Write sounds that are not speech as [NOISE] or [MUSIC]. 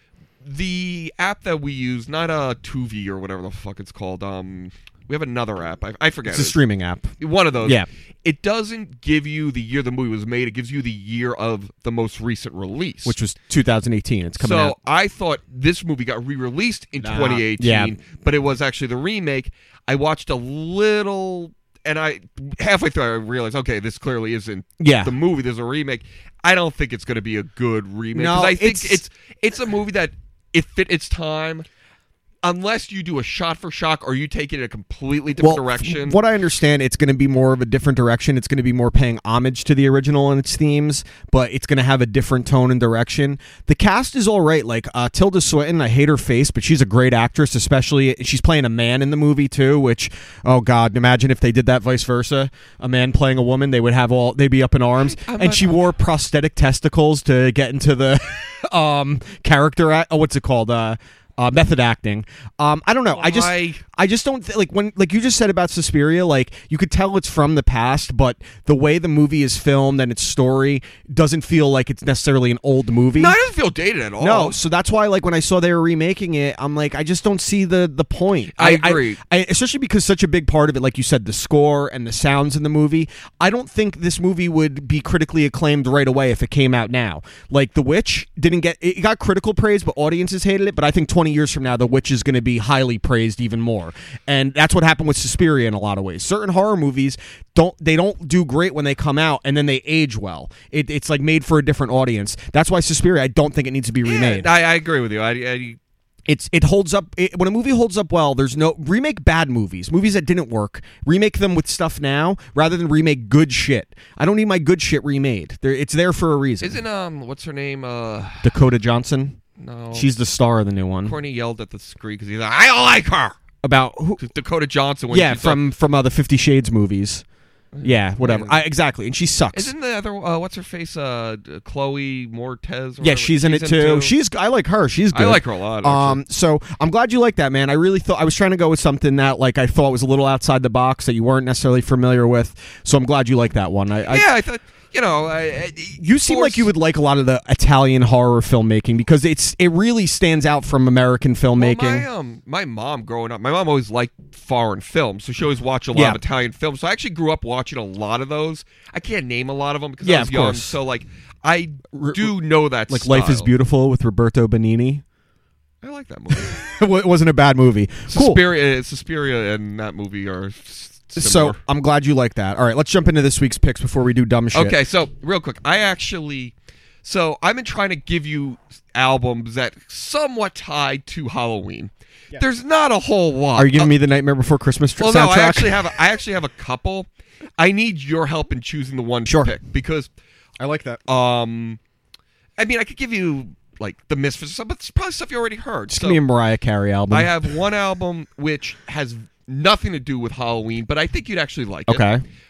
the app that we use, not a Tuvi or whatever the fuck it's called. Um, we have another app. I, I forget. it's a it. streaming app. One of those. Yeah. It doesn't give you the year the movie was made. It gives you the year of the most recent release. which was 2018. It's coming so out. I thought this movie got re-released in Nah. 2018, Yeah. but it was actually the remake. I watched a little, and I halfway through I realized, okay, this clearly isn't Yeah. the movie. There's a remake. I don't think it's going to be a good remake. No, 'cause I think it's- it's, it's a movie that it fit its time. Unless you do a shot for shot or you take it in a completely different direction. What I understand, it's going to be more of a different direction. It's going to be more paying homage to the original and its themes, but it's going to have a different tone and direction. The cast is all right. Like uh, Tilda Swinton, I hate her face, but she's a great actress. Especially she's playing a man in the movie too. Which, oh god, imagine if they did that vice versa. A man playing a woman, they would have all they'd be up in arms. and she wore prosthetic testicles to get into the [LAUGHS] um character. Act, oh, what's it called? Uh, uh, method acting. Um, I don't know. I just I- I just don't th- like when like you just said about Suspiria. Like you could tell it's from the past, but the way the movie is filmed and its story doesn't feel like it's necessarily an old movie. no, it doesn't feel dated at all. No, so that's why like when I saw they were remaking it, I'm like I just don't see the the point. I agree. I, especially because such a big part of it, like you said, the score and the sounds in the movie. I don't think this movie would be critically acclaimed right away if it came out now. Like The Witch didn't get it got critical praise, but audiences hated it. But I think 20 years from now, The Witch is going to be highly praised even more, and that's what happened with Suspiria in a lot of ways. Certain horror movies don't they don't do great when they come out, and then they age well. It, it's like made for a different audience. That's why Suspiria, I don't think it needs to be Yeah, remade. I, I agree with you. I, I It's it holds up it, when a movie holds up well. There's no remake bad movies, movies that didn't work. Remake them with stuff now rather than remake good shit. I don't need my good shit remade. There, it's there for a reason. Isn't um what's her name? Uh Dakota Johnson? no. She's the star of the new one. Courtney yelled at the screen because he's like, I don't like her. About who? Dakota Johnson. When Yeah, she's from from uh, the Fifty Shades movies. Yeah, whatever. Yeah. I, exactly, and she sucks. Isn't the other uh, what's her face? Uh, d- Chloe Mortez. or yeah, whatever? she's in it too. She's I like her. She's I good. like her a lot, Um, so I'm glad you like that, man. I really thought I was trying to go with something that like I thought was a little outside the box that you weren't necessarily familiar with. So I'm glad you like that one. I, I yeah, I thought you know. I, I, You seem like you would like a lot of the Italian horror filmmaking because it's it really stands out from American Well, filmmaking. my um, my mom growing up, my mom always liked foreign films, so she always watched a lot Yeah. of Italian films. So I actually grew up watching a lot of those. I can't name a lot of them because Yeah, I was of young. course. So like, I do know that like Life is style. Beautiful with Roberto Benini. I like that movie. it [LAUGHS] wa- it wasn't a bad movie. Cool. Suspiria, uh, Suspiria, and that movie are s- similar. So I'm glad you like that. All right, let's jump into this week's picks before we do dumb shit. Okay, so real quick, I actually, so I've been trying to give you albums that somewhat tied to Halloween. There's not a whole lot. Are you giving me the Nightmare Before Christmas tr- Uh, well, soundtrack? no, I actually have. A, I actually have a couple. I need your help in choosing the one Sure. to pick because, I like that. um, I mean, I could give you like the Misfits, or something, but it's probably stuff you already heard. Just so give me a Mariah Carey album. I have one album which has nothing to do with Halloween, but I think you'd actually like it. Okay.